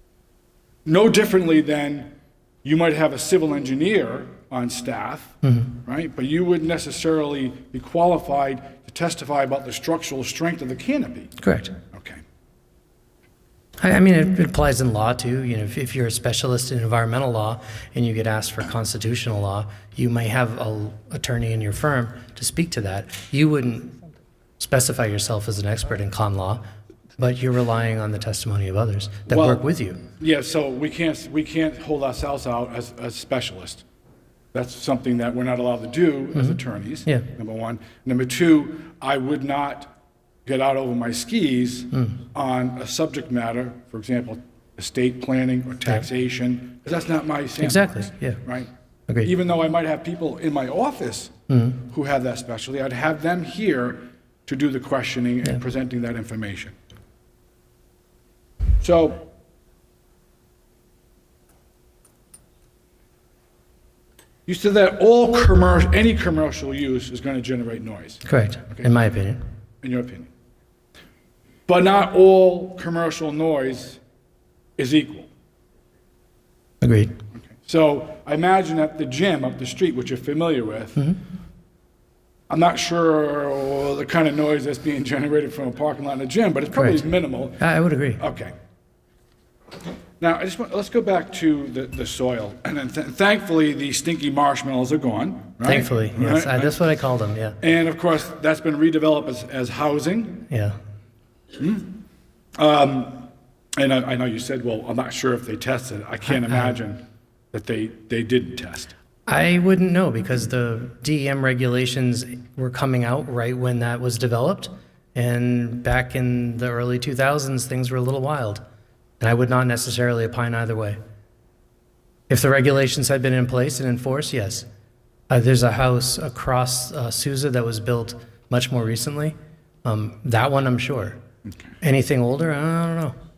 No differently than you might have a civil engineer on staff, Mm-hmm. right? But you wouldn't necessarily be qualified to testify about the structural strength of the canopy. Correct. Okay. I, I mean, it applies in law too. You know, if, if you're a specialist in environmental law and you get asked for constitutional law, you may have an attorney in your firm to speak to that. You wouldn't specify yourself as an expert in con law, but you're relying on the testimony of others that Well- work with you. Yeah, so we can't, we can't hold ourselves out as, as specialists. That's something that we're not allowed to do as attorneys. Mm-hmm. Yeah. Number one. Number two, I would not get out over my skis Mm. on a subject matter, for example, estate planning or taxation, because that's not my sandbox. Exactly, yeah. Right? Agreed. Even though I might have people in my office who have that specialty, I'd have them here to do the questioning and presenting that information. So you said that all commercial, any commercial use is going to generate noise, Correct, in my opinion. in your opinion. But not all commercial noise is equal. Agreed. So I imagine that the gym up the street, which you're familiar with, Mm-hmm. I'm not sure the kind of noise that's being generated from a parking lot in a gym, but it's probably Correct. minimal. I, I would agree. Okay. Now, I just want, let's go back to the, the soil. And then th- thankfully, the stinky marshmallows are gone. right? Thankfully, yes. Right, I, that's what I called them, yeah. And of course, that's been redeveloped as, as housing. Yeah. And I, I know you said, well, I'm not sure if they tested. I can't Uh-huh. imagine that they, they didn't test. I wouldn't know because the DEM regulations were coming out right when that was developed. And back in the early 2000s, things were a little wild. And I would not necessarily opine either way. If the regulations had been in place and enforced, yes. Uh, there's a house across uh, Sousa that was built much more recently. Um, that one, I'm sure. Anything older? I don't know.